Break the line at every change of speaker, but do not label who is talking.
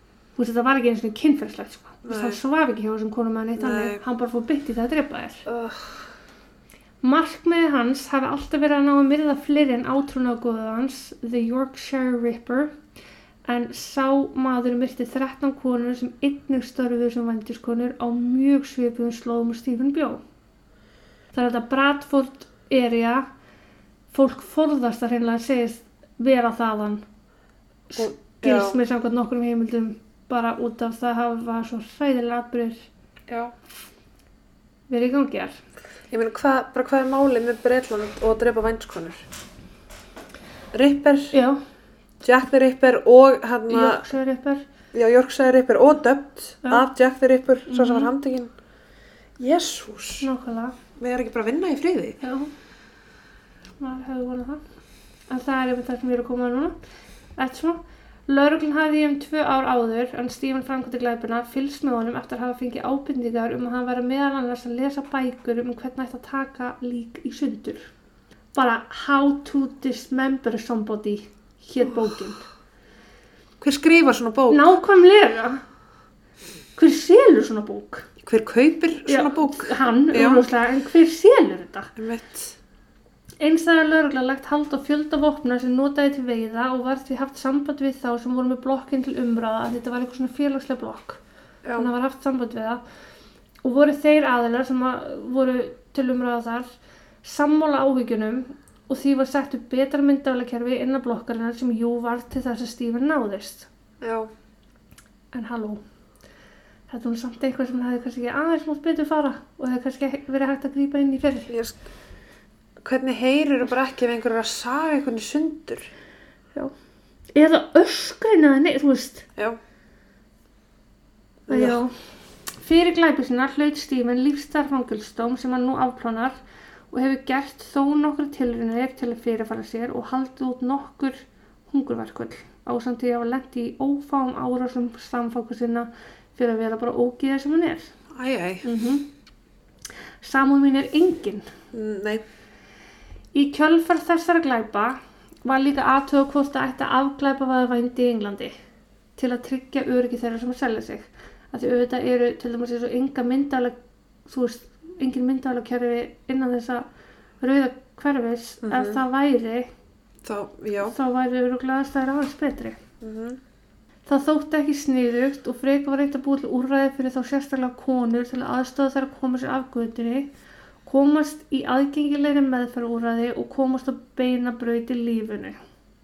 Þú veist þetta var ekki eins og kynferðslegt sko. Hann svaf ekki hjá þessum konum með neitt
Nei.
annað. Hann bara fór beint í það að dreipa þér.
Uh,
Markmiði hans hafi alltaf verið að ná að myrða fleiri en átrúnaðgóðu hans, The Yorkshire Ripper, en sá maður myrti 13 konur sem einnig störfuðu sem vændiskonur á mjög svipuðum slóðum og Stephen bjó. Það er þetta Bradford area, fólk forðast að hreinlega segist vera þaðan, skils með samkvæmt nokkrum heimildum bara út af það hafa svo hræðilega atbyrðir
já.
verið í gangi þar.
Ég meina, hvað, bara hvað er málið með Breitland og að drepa vænskonur? Ripper,
Já,
Jack the Ripper og hann að,
Yorkshire Ripper.
já, Yorkshire Ripper og döpt af Jack the Ripper, svo sem
Mhm.
var handtekinn. Jésús,
Nákvæmlega.
Við erum ekki bara að vinna í friði.
Já, maður hefði vonað það. En það er einmitt það sem við erum að koma að núna. Eftir svona. Lauruglun hafði um tvö ár áður en Stephen framkvæmdi glæpina fylgst með honum eftir að hafa fengið ábyrningar um að hann væri meðal annars að lesa bækur um hvernig ætti að taka lík í sundur. Bara How to Dismember Somebody hér bókin.
Hver skrifar svona bók?
Nákvæmlega. Hver selur svona bók?
Hver kaupir svona bók?
Hann, augljóslega, en hver selur þetta?
Einmitt.
Einstæðar laurugla lagt hald á fjölda vopna sem notaði til veiða og var því haft samband við þá sem voru með blokkin til umræða þetta var eitthvað svona félagslega blokk.
Já,
Þannig að var haft samband við það og voru þeir aðilar sem að voru til umræða þar sammála áhyggjunum og því var sett upp betra myndaflekerfi innan blokkarinnar sem jú var til þess að Stephen náðist.
já,
En halló, þetta var samt eitthvað sem hefði kannski aðeins mátt betur fara og hefði kannski verið hægt að grípa inn í fyrir.
sk... Hvernig heyrir bara ekki ef einhver er að saga einhvern sundur?
Já. Eða öskrin eða neitt, þú veist.
Já.
Já. Já. Fyrir glæpi sinna hlaut Stephen lífstarfangilstóm sem hann nú afplánar og hefur gert þó nokkur tilrunir til að fyrirfara sér og haldið út nokkur hungurverkvöld ásamt því að lent í ófáum árásum samfóku sinna fyrir að vera bara ógiða sem hann er.
Æ, æ,
Mm Samúð mín er engin.
Mm, nei,
Í kjölfar þessara glæpa var líka aðtöða hvort það ætti að afglæpa vaða vændi í Englandi til að tryggja öryggi þeirra sem að selja sig. Af því auðvitað eru til dæmis eins og enga myndalega, þú veist, engin myndalega kerfi innan þessa rauða hverfis.
Mhm.
Ef það væri,
þá,
þá væri öruglega aðstæður aðeins betri.
Mm
Það þótti ekki sniðugt og freka var reynt að búið til úrræði fyrir þá sérstaklega konur til að aðstofa þær að koma sér af götunni, komast í aðgengilegri meðferðúrræði og komast á beina braut í lífinu.